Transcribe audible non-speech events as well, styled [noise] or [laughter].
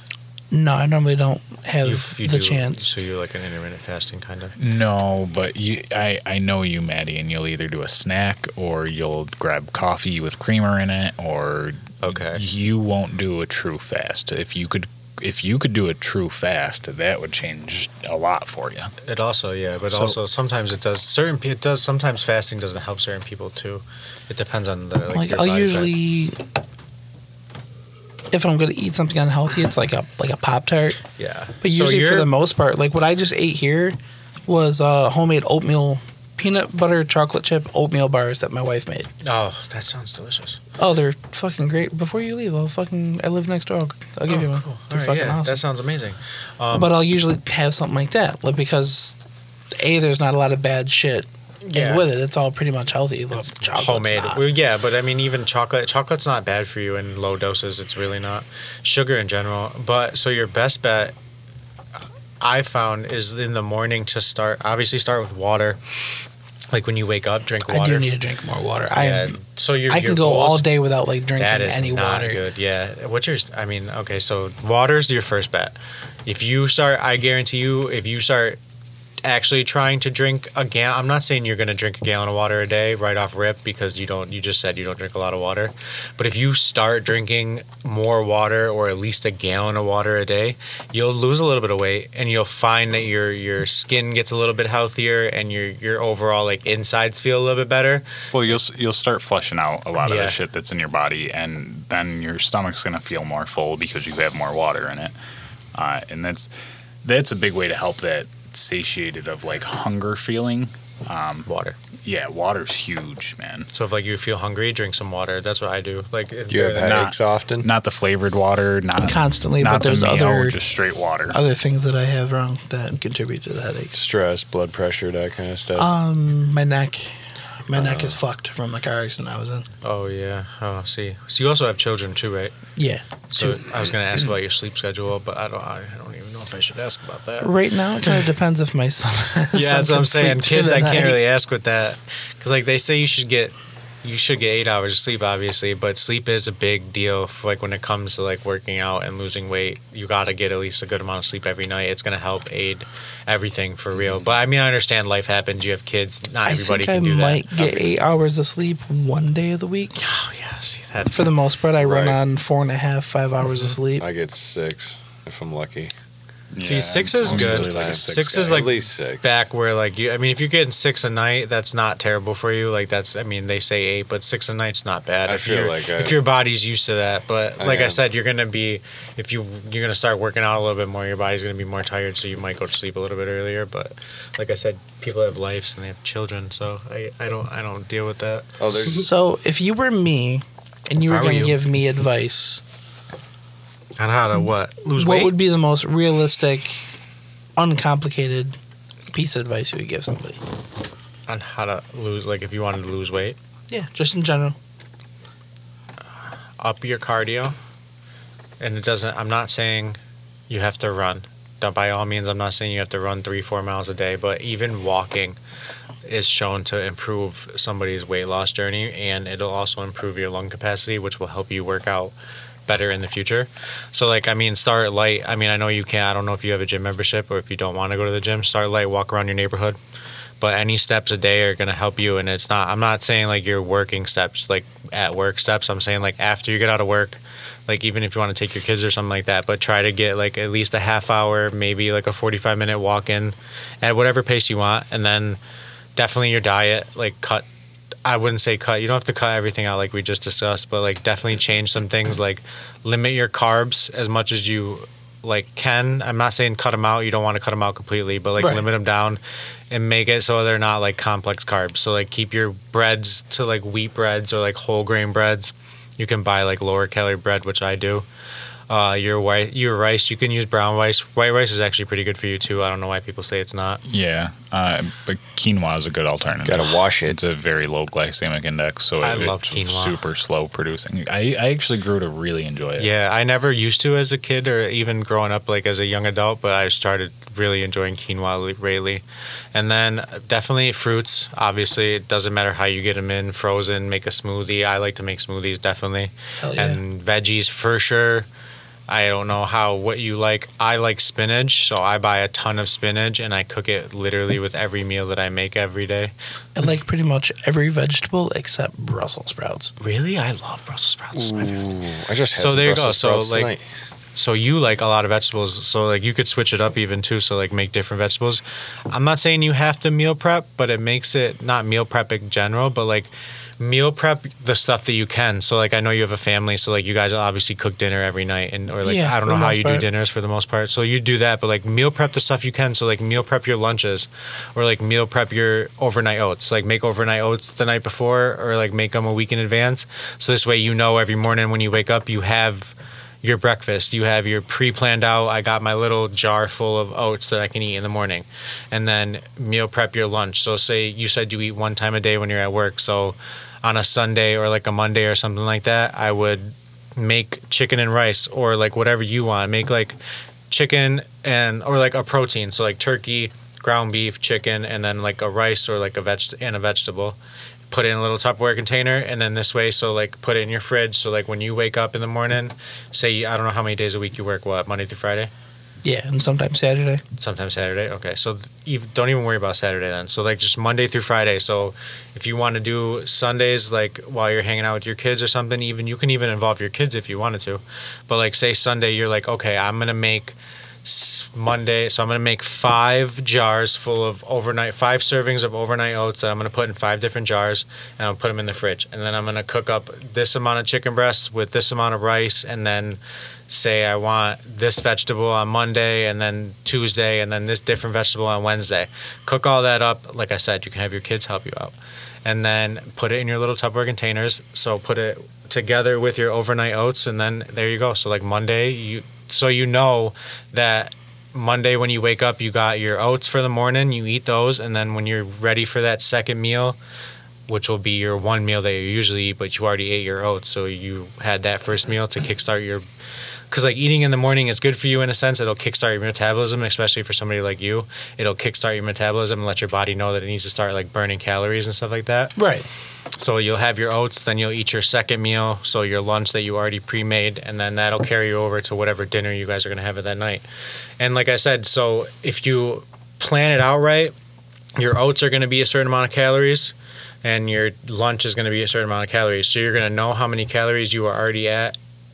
no, I normally don't have you, you the do- chance. so you're like an intermittent fasting kind of No, but you, I, I know you, Maddie, and you'll either do a snack or you'll grab coffee with creamer in it, or Okay. you won't do a true fast. If you could, if you could do a true fast, that would change a lot for you. It also, yeah, but So- also sometimes it does. Certain pe- it does. Sometimes fasting doesn't help certain people too. It depends on the like. Like your I'll body type. usually, if I'm gonna eat something unhealthy, it's like a like a pop tart. yeah. But So usually, for you're- the most part, like what I just ate here was uh, homemade oatmeal, peanut butter chocolate chip oatmeal bars that my wife made. oh, that sounds delicious. Oh, they're fucking great. Before you leave, I'll fucking I live next door. I'll, I'll give Oh, you one. cool. They're All right, fucking yeah, awesome. That sounds amazing. Um, but I'll usually have something like that, like because a there's not a lot of bad shit in Yeah. with it. It's all pretty much healthy. Like, it's chocolate's Ah, homemade. not. Well, yeah, but I mean, even chocolate. Chocolate's not bad for you in low doses. It's really not. Sugar in general. But so your best bet, uh, I found, is in the morning to start. Obviously, start with water. Like when you wake up, drink water. I do need to drink more water. I Yeah, am. so your, I can your go goals- all day without like drinking That is any not water. good. Yeah. What's your? I mean, okay. So water's your first bet. If you start, I guarantee you, if you start actually trying to drink a gallon, I'm not saying you're going to drink a gallon of water a day right off rip because you don't. You just said you don't drink a lot of water, but if you start drinking more water or at least a gallon of water a day, you'll lose a little bit of weight and you'll find that your your skin gets a little bit healthier and your your overall like insides feel a little bit better. Well, you'll s- you'll start flushing out a lot of Yeah. the shit that's in your body, and then your stomach's gonna feel more full because you have more water in it, uh, and that's that's a big way to help that satiated of like hunger feeling. Um, Water. yeah, water's huge, man. So if like you feel hungry, drink some water. That's what I do. Like Do you have uh, headaches often? Not the flavored water, not Constantly, not but there's the meal, other- just straight water. Other things that I have wrong that contribute to the headaches. Stress, blood pressure, that kind of stuff. Um, my neck, my neck Uh. is fucked from the car accident I was in. Oh yeah. Oh, see. So you also have children too, right? Yeah. So I was gonna ask about your sleep schedule, but I don't. I don't even know if I should ask about that. Right now, it [sighs] kind of depends if my [laughs] son. has Yeah, that's what I'm saying. something to Kids, the I can't night. really ask with that because like they say you should get you should get eight hours of sleep, obviously, but sleep is a big deal. For, like when it comes to like working out and losing weight, you gotta get at least a good amount of sleep every night. It's gonna help aid everything for real. But I mean, I understand life happens. You have kids. Not I everybody think I can do might that. get eight hours of sleep one day of the week. Oh yeah, see that. For the most part, I run Right. on four and a half, five hours Mm-hmm. of sleep. I get six if I'm lucky. See, six is Most of good. the time. Six is guy. like at least six. back where like you i mean if you're getting six a night that's not terrible for you like that's i mean they say eight but six a night's not bad I if feel you're- like I- if your body's used to that but I like i am. said you're gonna be if you you're gonna start working out a little bit more your body's gonna be more tired so you might go to sleep a little bit earlier but like i said people have lives and they have children so i i don't i don't deal with that Oh, there's So if you were me, and you If were I were going to you. give me advice, on how to what lose what weight would be the most realistic, uncomplicated piece of advice you would give somebody? on how to lose like if you wanted to lose weight Yeah, just in general. up your cardio and it doesn't i'm not saying you have to run Don't- by all means i'm not saying you have to run three four miles a day but even walking is shown to improve somebody's weight loss journey and it'll also improve your lung capacity which will help you work out better in the future so like i mean start light i mean i know you can i don't know if you have a gym membership or if you don't want to go to the gym start light walk around your neighborhood but any steps a day are going to help you and it's not i'm not saying like your working steps like at work steps i'm saying like after you get out of work like even if you want to take your kids or something like that but try to get like at least a half hour maybe like a 45 minute walk in at whatever pace you want and then definitely your diet like cut i wouldn't say cut you don't have to cut everything out like we just discussed but like definitely change some things like limit your carbs as much as you like can i'm not saying cut them out you don't want to cut them out completely but like Right. limit them down and make it so they're not like complex carbs so like keep your breads to like wheat breads or like whole grain breads you can buy like lower calorie bread which i do uh, your white your rice you can use brown rice white rice is actually pretty good for you too i don't know why people say it's not Yeah, uh, but quinoa is a good alternative. Gotta wash it. It's a very low glycemic index, so I it- love it's quinoa. super slow producing. I, I actually grew to really enjoy it. Yeah, I never used to as a kid or even growing up like as a young adult, but I started really enjoying quinoa l- lately. And then uh, definitely fruits. Obviously, it doesn't matter how you get them in, frozen, make a smoothie. I like to make smoothies definitely. Hell yeah. And veggies for sure. I don't know how what you like. I like spinach, so I buy a ton of spinach and I cook it literally with every meal that I make every day. I like pretty much every vegetable except Brussels sprouts. Really? I love Brussels sprouts. I just had So some there you go. Brussels So, sprouts like, tonight. so you like a lot of vegetables so like you could switch it up even too so like make different vegetables i'm not saying you have to meal prep but it makes it not meal prep in general but like meal prep the stuff that you can so like i know you have a family so like you guys obviously cook dinner every night and or like Yeah, i don't for know the how most you do part. dinners for the most part so you do that but like meal prep the stuff you can so like meal prep your lunches or like meal prep your overnight oats like make overnight oats the night before or like make them a week in advance so this way you know every morning when you wake up you have your breakfast. You have your pre-planned out. I got my little jar full of oats that I can eat in the morning, and then meal prep your lunch. So say you said you eat one time a day when you're at work. So on a Sunday or like a Monday or something like that, I would make chicken and rice or like whatever you want. Make like chicken and or like a protein. So like turkey, ground beef, chicken, and then like a rice or like a veg and a vegetable put it in a little Tupperware container, and then this way, so like put it in your fridge. So like when you wake up in the morning, say I don't know how many days a week you work. What Monday through Friday? Yeah, and sometimes Saturday. Sometimes Saturday. Okay, so th- you don't even worry about Saturday then. So like just Monday through Friday. So if you want to do Sundays, like while you're hanging out with your kids or something, even you can even involve your kids if you wanted to. But like say Sunday, you're like, okay, I'm gonna make It's Monday, so I'm gonna make five jars full of overnight, five servings of overnight oats that I'm gonna put in five different jars, and I'll put them in the fridge. And then I'm gonna cook up this amount of chicken breasts with this amount of rice, and then say I want this vegetable on Monday, and then Tuesday, and then this different vegetable on Wednesday. Cook all that up. Like I said, you can have your kids help you out, and then put it in your little Tupperware containers. So put it together with your overnight oats, and then there you go. So like Monday, you so you know that Monday when you wake up, you got your oats for the morning, you eat those, and then when you're ready for that second meal, which will be your one meal that you usually eat, but you already ate your oats, so you had that first meal to kickstart your. Because like eating in the morning is good for you in a sense. It'll kickstart your metabolism, especially for somebody like you. It'll kickstart your metabolism and let your body know that it needs to start like burning calories and stuff like that. Right. So you'll have your oats, then you'll eat your second meal, so your lunch that you already pre-made, and then that'll carry you over to whatever dinner you guys are gonna have at that night. And like I said, so if you plan it out right, your oats are gonna be a certain amount of calories, and your lunch is gonna be a certain amount of calories. So you're gonna know how many calories you are already at